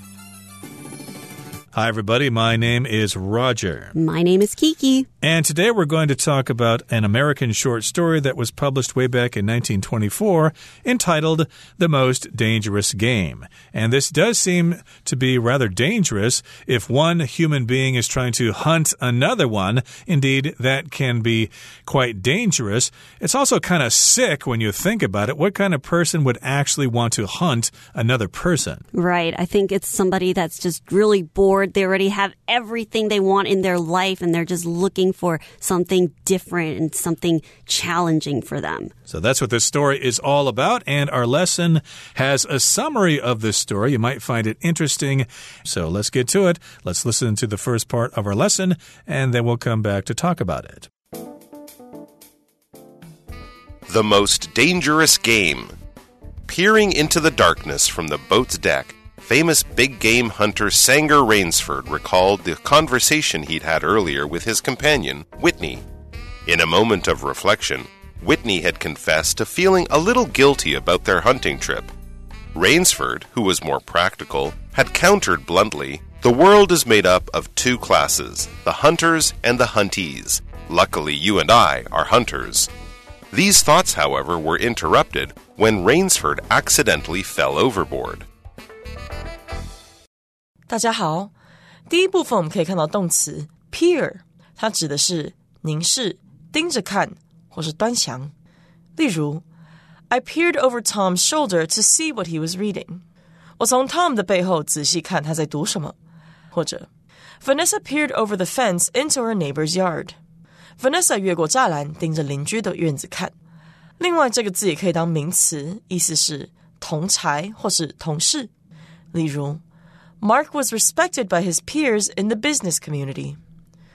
Hi, everybody. My name is Roger. My name is Kiki. And today we're going to talk about an American short story that was published way back in 1924 entitled The Most Dangerous Game. And this does seem to be rather dangerous if one human being is trying to hunt another one. Indeed, that can be quite dangerous. It's also kind of sick when you think about it. What kind of person would actually want to hunt another person? Right. I think it's somebody that's just really bored. They already have everything they want in their life and they're just looking for something different and something challenging for them. So that's what this story is all about. And our lesson has a summary of this story. You might find it interesting. So let's get to it. Let's listen to the first part of our lesson, and then we'll come back to talk about it. The most dangerous game. Peering into the darkness from the boat's deck, famous big game hunter Sanger Rainsford recalled the conversation he'd had earlier with his companion, Whitney. In a moment of reflection, Whitney had confessed to feeling a little guilty about their hunting trip. Rainsford, who was more practical, had countered bluntly The world is made up of two classes, the hunters and the huntees. Luckily, you and I are hunters. These thoughts, however, were interrupted when Rainsford accidentally fell overboard. 大家好，第一部分我们可以看到动词 peer，它指的是凝视、盯着看或是端详。例如，I peered over Tom's shoulder to see what he was reading。我从 Tom 的背后仔细看他在读什么。或者，Vanessa peered over the fence into her neighbor's yard。Vanessa 越过栅栏，盯着邻居的院子看。另外，这个字也可以当名词，意思是同才或是同事。例如 Mark was respected by his peers in the business community.